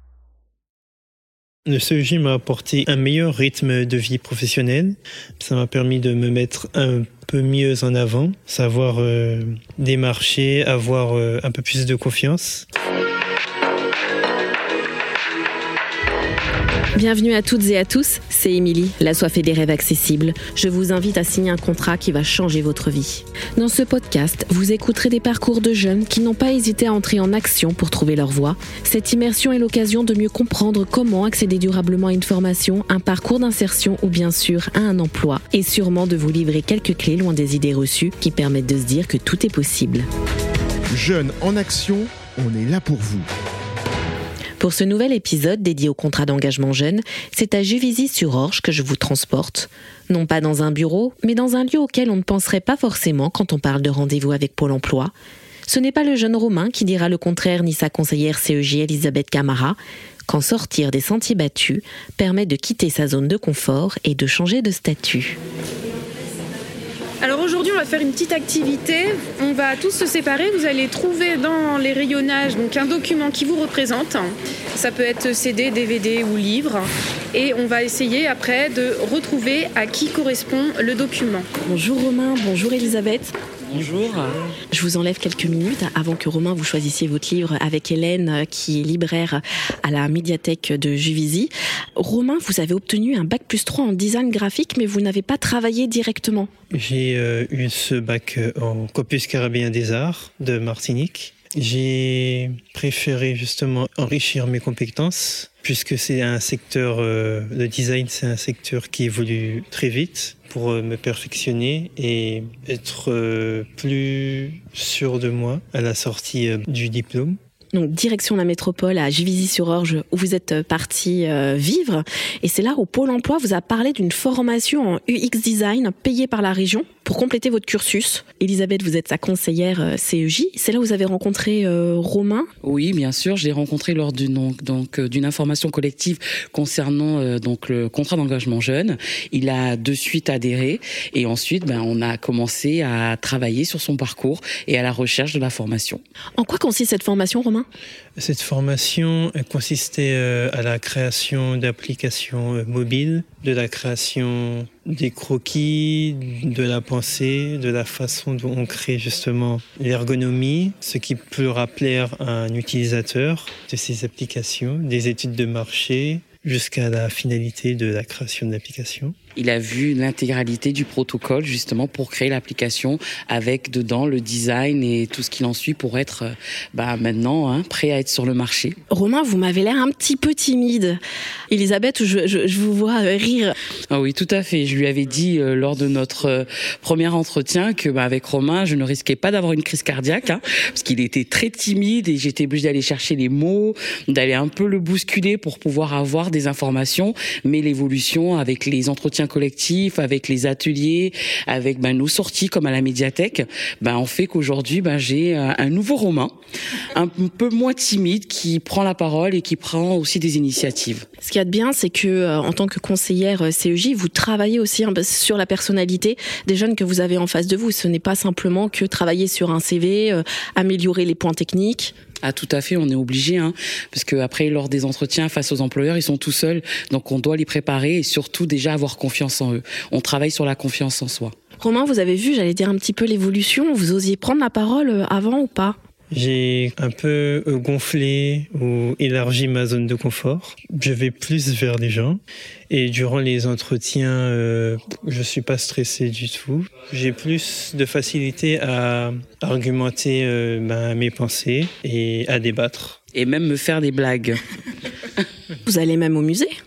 Le CEJ m'a apporté un meilleur rythme de vie professionnelle. Ça m'a permis de me mettre un peu mieux en avant, savoir euh, démarcher, avoir euh, un peu plus de confiance. Bienvenue à toutes et à tous, c'est Émilie, la soif et des rêves accessibles. Je vous invite à signer un contrat qui va changer votre vie. Dans ce podcast, vous écouterez des parcours de jeunes qui n'ont pas hésité à entrer en action pour trouver leur voie. Cette immersion est l'occasion de mieux comprendre comment accéder durablement à une formation, un parcours d'insertion ou bien sûr à un emploi, et sûrement de vous livrer quelques clés loin des idées reçues qui permettent de se dire que tout est possible. Jeunes en action, on est là pour vous. Pour ce nouvel épisode dédié au contrat d'engagement jeune, c'est à Juvisy-sur-Orge que je vous transporte. Non pas dans un bureau, mais dans un lieu auquel on ne penserait pas forcément quand on parle de rendez-vous avec Pôle emploi. Ce n'est pas le jeune Romain qui dira le contraire ni sa conseillère CEJ Elisabeth Camara, quand sortir des sentiers battus permet de quitter sa zone de confort et de changer de statut. On va faire une petite activité. On va tous se séparer. Vous allez trouver dans les rayonnages un document qui vous représente. Ça peut être CD, DVD ou livre. Et on va essayer après de retrouver à qui correspond le document. Bonjour Romain, bonjour Elisabeth. Bonjour. Je vous enlève quelques minutes avant que Romain vous choisissiez votre livre avec Hélène, qui est libraire à la médiathèque de Juvisy. Romain, vous avez obtenu un bac plus 3 en design graphique, mais vous n'avez pas travaillé directement. J'ai euh, eu ce bac en Corpus carabien des arts de Martinique. J'ai préféré justement enrichir mes compétences puisque c'est un secteur, euh, le design, c'est un secteur qui évolue très vite pour euh, me perfectionner et être euh, plus sûr de moi à la sortie du diplôme. Donc direction la métropole à Juvisy-sur-Orge où vous êtes parti vivre et c'est là où Pôle Emploi vous a parlé d'une formation en UX design payée par la région pour compléter votre cursus, Elisabeth, vous êtes sa conseillère euh, CEJ. C'est là où vous avez rencontré euh, Romain? Oui, bien sûr. Je l'ai rencontré lors d'une donc, euh, d'une information collective concernant donc le contrat d'engagement jeune. Il a de suite adhéré et ensuite, ben, on a commencé à travailler sur son parcours et à la recherche de la formation. En quoi consiste cette formation, Romain? Cette formation consistait à la création d'applications mobiles, de la création des croquis, de la pensée, de la façon dont on crée justement l'ergonomie, ce qui peut rappeler à un utilisateur de ces applications, des études de marché jusqu'à la finalité de la création de l'application il a vu l'intégralité du protocole justement pour créer l'application avec dedans le design et tout ce qu'il en suit pour être euh, bah, maintenant hein, prêt à être sur le marché. Romain, vous m'avez l'air un petit peu timide. Elisabeth, je, je, vous vois euh, rire. Ah oui, tout à fait. Je lui avais dit euh, lors de notre premier entretien que bah, avec Romain, je ne risquais pas d'avoir une crise cardiaque hein, parce qu'il était très timide et j'étais obligée d'aller chercher les mots, d'aller un peu le bousculer pour pouvoir avoir des informations. Mais l'évolution avec les entretiens collectif, avec les ateliers, avec ben, nos sorties comme à la médiathèque, ben, on fait qu'aujourd'hui, ben, j'ai euh, un nouveau roman, un peu moins timide, qui prend la parole et qui prend aussi des initiatives. Ce qu'il y a de bien, c'est que euh, en tant que conseillère euh, CEJ, vous travaillez aussi hein, sur la personnalité des jeunes que vous avez en face de vous. Ce n'est pas simplement que travailler sur un CV, améliorer les points techniques. Ah tout à fait, on est obligé, hein, parce que après lors des entretiens face aux employeurs, ils sont tout seuls, donc on doit les préparer et surtout déjà avoir confiance en eux. On travaille sur la confiance en soi. Romain, vous avez vu, j'allais dire un petit peu l'évolution. Vous osiez prendre la parole euh, avant ou pas? J'ai un peu euh, gonflé ou élargi ma zone de confort. Je vais plus vers les gens. Et durant les entretiens, euh, je suis pas stressé du tout. J'ai plus de facilité à argumenter euh, mes pensées et à débattre. Et même me faire des blagues. Vous allez même au musée?